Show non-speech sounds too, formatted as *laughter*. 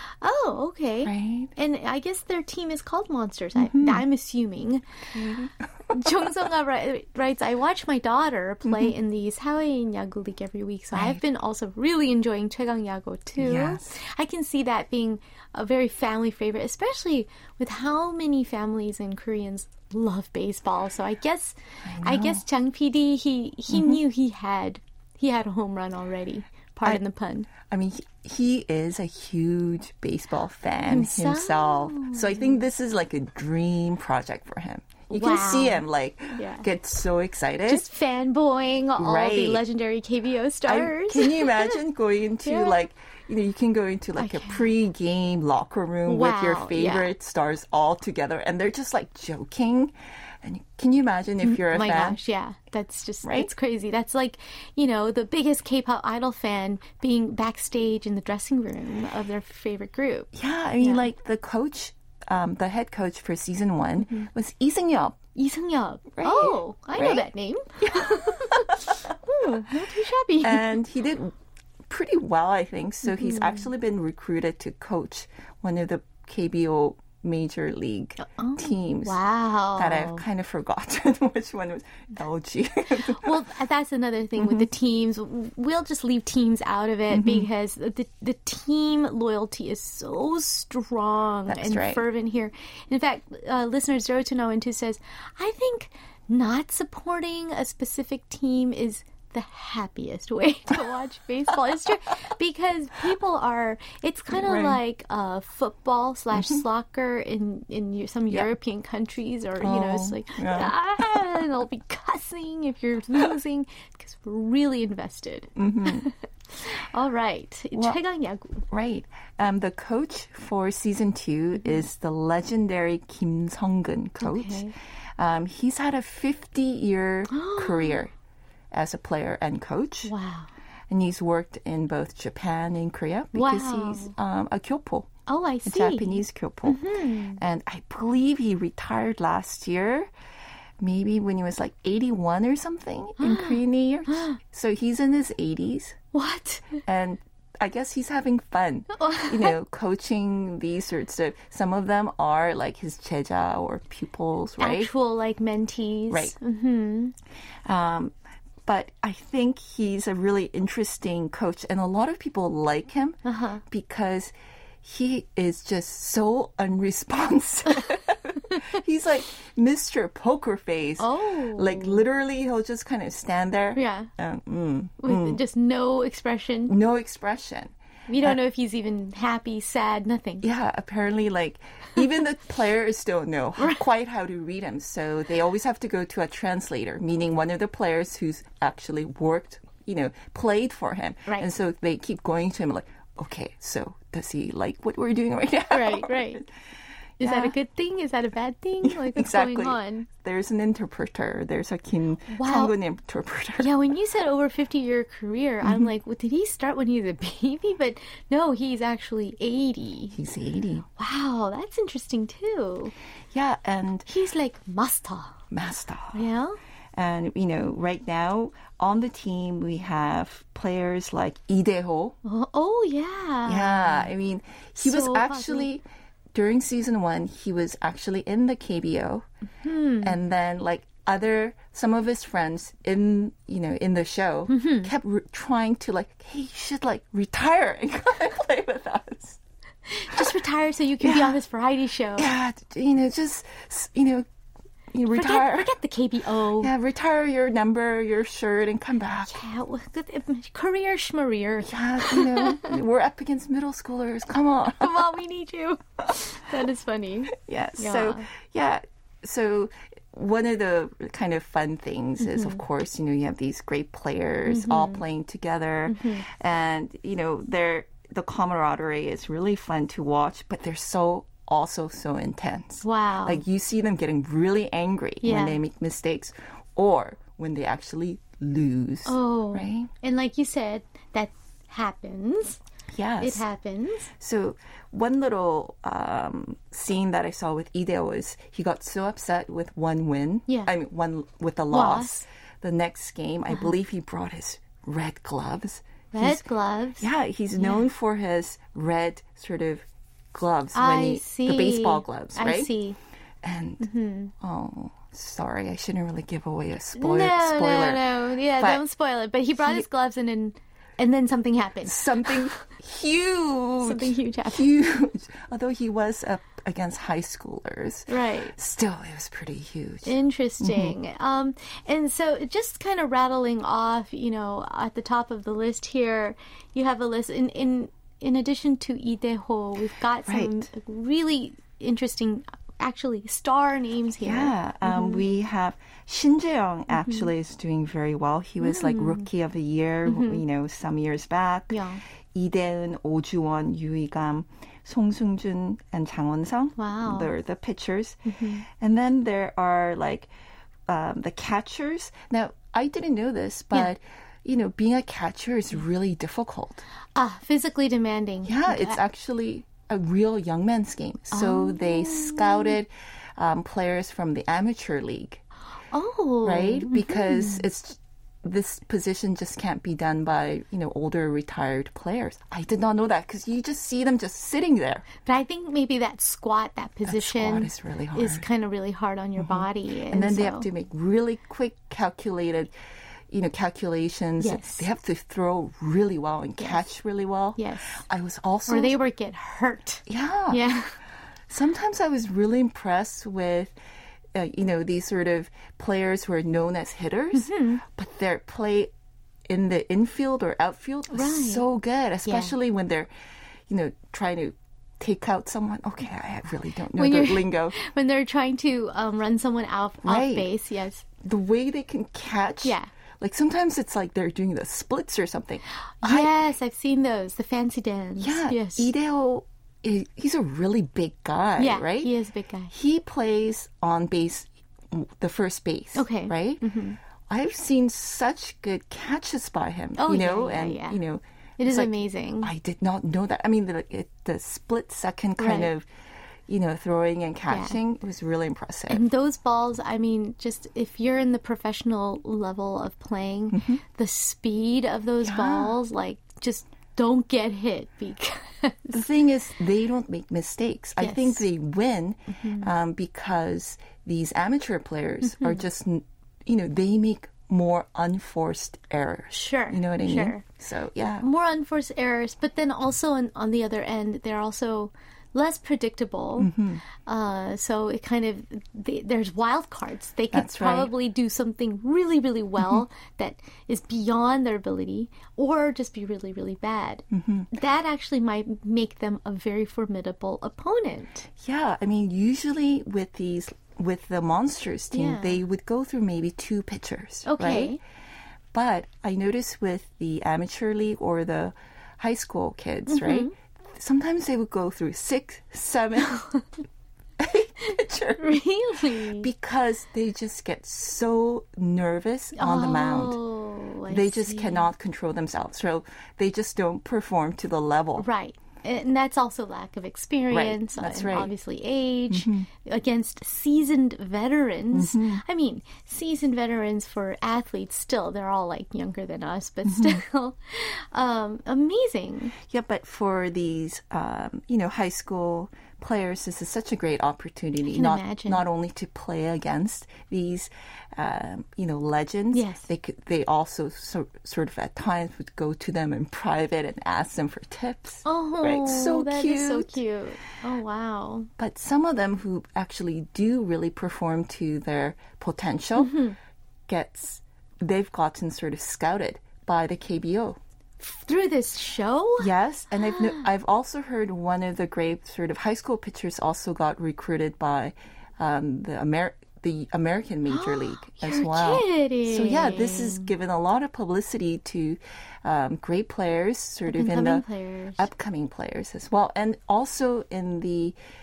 oh okay right and i guess their team is called monsters mm-hmm. I, am assuming *laughs* jung sung writes i watch my daughter play mm-hmm. in these hawaiian yago league every week so right. i've been also really enjoying chegang yago too yes. i can see that being a very family favorite, especially with how many families and Koreans love baseball. So I guess, I, guess Chang PD he he Mm-hmm. knew he had he had a home run already. Pardon the pun. I mean, he, he is a huge baseball fan Himself. himself. So I think this is like a dream project for him. You can see him like Yeah. get so excited. Just fanboying all the legendary KBO I- stars. can you *laughs* imagine going into Yeah. like you know you can go into like a pre-game locker room with your Wow, yeah. favorite stars all together and they're just like joking. And can you imagine if you're a Oh my fan? gosh, yeah. That's just Right? it's crazy. That's like, you know, the biggest K-pop idol fan being backstage in the dressing room of their favorite group. Yeah, I mean like the coach, um, the head coach for season one Mm-hmm. was Lee Seung-yeop. Lee Seung-yeop. Right. Oh, I know that name. *laughs* Ooh, *laughs* not too shabby. and he did pretty well, I think. So he's Mm-hmm. actually been recruited to coach one of the KBO major league teams. Oh, wow. That I've kind of forgotten *laughs* which one was LG. *laughs* well, that's another thing with the Mm-hmm. teams. We'll just leave teams out of it because the the team loyalty is so strong That's and right. fervent here. In fact, uh, listener zero two zero and two says, I think not supporting a specific team is the happiest way *laughs* to watch baseball. is true because people are. It's kind of right. like uh, football slash mm-hmm. soccer in in some yeah. European countries, or oh, you know, it's oh, like yeah. ah, and they'll be cussing if you're *laughs* losing because we're really invested. Mm-hmm. *laughs* All right, well, Right. Um, the coach for season 2 mm-hmm. is the legendary Kim Sung-keun coach. Okay. Um, he's had a 50 year *gasps* career as a player and coach. Wow. And he's worked in both Japan and Korea because Wow. he's um, a kyopo. Oh, I a see. Japanese kyopo. And I believe he retired last year, maybe when he was like 81 or something in Korean years. *gasps* so he's in his 80s, What? and I guess he's having fun, *laughs* you know, coaching these sorts of. Some of them are like his jeja or pupils, right? Actual like mentees. Right. Mm-hmm. Um, but I think he's a really interesting coach, and a lot of people like him Uh-huh. because he is just so unresponsive. *laughs* he's like Mr. Poker Face. Oh. Like literally, he'll just kind of stand there. Yeah. Um, mm, With just no expression. no expression. We don't uh, know if he's even happy, sad, nothing. Yeah, apparently, like even the *laughs* players don't know quite how to read him, so they always have to go to a translator, meaning one of the players who's actually worked, you know, played for him, Right. and so they keep going to him like, okay, so does he like what we're doing right now? Right, right. *laughs* Is that a good thing? Is that a bad thing? *laughs* Like what's exactly. going on? There's an interpreter. There's a Kim Wow. Interpreter. Yeah, when you said over 50 year career, Mm-hmm. I'm like, well, did he start when he was a *laughs* baby? But no, he's actually 80. He's 80. Wow, that's interesting too. Yeah, and He's like master. master. Yeah? And you know, right now on the team we have players like Lee Dae-ho. Oh, oh, yeah. Yeah, I mean, he was So actually during season one. He was actually in the KBO, hmm. and then like other some of his friends in you know in the show mm-hmm. kept re- trying to like, hey, you should like retire and *laughs* come and play with us. Just retire so you can be on this variety show. Yeah, you know, just you know, you retire. Forget, forget the KBO. Yeah, retire your number, your shirt, and come back. Yeah, well, good- uh, career schmareer. Yeah, you know, *laughs* we're up against middle schoolers. Come on. *laughs* Come on, we need you. That is funny. Yeah. So yeah. So one of the kind of fun things is, of mm-hmm. course, you know, you have these great players mm-hmm. all playing together, mm-hmm. and you know, they're the camaraderie is really fun to watch, but they're so also so intense. Wow. Like you see them getting really angry Yeah. when they make mistakes, or when they actually lose. Oh. Right. And like you said, that happens. Yes. It happens. So one little um, scene that I saw with Ide was he got so upset with one win. Yeah. I mean one with a Loss. Uh-huh. loss. The next game, I believe he brought his red gloves. Red He's- gloves. Yeah, he's known for his red sort of gloves when I he see. the baseball gloves, right? I see. And oh, sorry, I shouldn't really give away a spoil- no, spoiler. no, no. Yeah, But don't spoil it. But he brought his gloves in and and then something happened. Something *laughs* huge. Something huge happened. Huge. Although he was up against high schoolers, Right. still it was pretty huge. Interesting. Mm-hmm. Um, and so just kind of rattling off, you know, at the top of the list here, you have a list. In in in addition to Lee Dae-ho, we've got some Right. really interesting, actually star names here. Yeah, um, Mm-hmm. we have Shin Jae-young actually is doing very well. He was like rookie of the year, you know, some years back. Mm-hmm. Yeah. Lee Oh Ju-won, Yoo Song Seung-jun, and Chang Won-sung. Wow. Mm-hmm. They're the pitchers. And then there are like um, the catchers. Now, I didn't know this, but you know, being a catcher is really difficult. Ah, physically demanding. Yeah, it's actually a real young men's game. So Oh. they scouted um, players from the amateur league, Oh, right? Because it's this position just can't be done by you know older retired players. I did not know that because you just see them just sitting there. But I think maybe that squat, that position, is really hard. is kind of really hard on your body. and then they have to make really quick calculated you know calculations Yes. they have to throw really well and catch really well Yes. i was also or they would get hurt. yeah Yeah. sometimes i was really impressed with uh, you know these sort of players who are known as hitters Mm-hmm. but their play in the infield or outfield was Right. so good especially when they're you know trying to take out someone okay i really don't know When the *laughs* lingo When they're trying to um, run someone off, off Right. base, yes. the way they can catch. Yeah. Like sometimes it's like they're doing the splits or something. yes, I've seen those. The fancy dance. Yeah. Yes. Ideo, he's a really big guy, yeah. right? He is a big guy. He plays on base, the first base. Okay. Right? Mm-hmm. I've seen such good catches by him, Oh, you know, yeah, and, yeah. you know, It is like, amazing. I did not know that. I mean, the, it, the split second kind Right. of, you know, throwing and catching was really impressive. And those balls, I mean, just if you're in the professional level of playing, Mm-hmm. the speed of those balls, like, just don't get hit because. the thing is, they don't make mistakes. I think Yes. Mm-hmm. they win um, because these amateur players are just, you know, they make more unforced errors. Sure, You know what I mean? sure. So, yeah. more unforced errors, but then also on, on the other end, they're also less predictable. Mm-hmm. Uh, so it kind of they, there's wild cards. They could That's right. Mm-hmm. probably do something really, really well that is beyond their ability, or just be really, really bad. Mm-hmm. That actually might make them a very formidable opponent. Yeah. I mean, usually with these, with the Monsters team, Yeah. they would go through maybe two pitchers. Okay. Right? But I noticed with the amateur league or the high school kids, Mm-hmm. right? Sometimes they would go through six, seven. *laughs* Really? because they just get so nervous on the mound. Oh, They just cannot control themselves. So they just don't perform to the level. Right. And that's also lack of experience That's and right. Mm-hmm. obviously age against seasoned veterans. I mean, seasoned veterans for athletes still, they're all like younger than us, but Mm-hmm. still *laughs* um, amazing. Yeah, but for these, um, you know, high school players, this is such a great opportunity. not imagine. not only to play against these, um, you know, legends. Yes. They could. They also so, sort of at times would go to them in private and ask them for tips. Oh, right. So that cute. is so cute. Oh, wow. But some of them who actually do really perform to their potential Mm-hmm. gets they've gotten sort of scouted by the KBO. Through this show? Yes, and I've no, *gasps* I've also heard one of the great sort of high school pitchers also got recruited by um, the Amer- the American Major *gasps* League as You're well. kidding. So yeah, this has given a lot of publicity to um, great players, sort of in the players. upcoming players as well, and also in the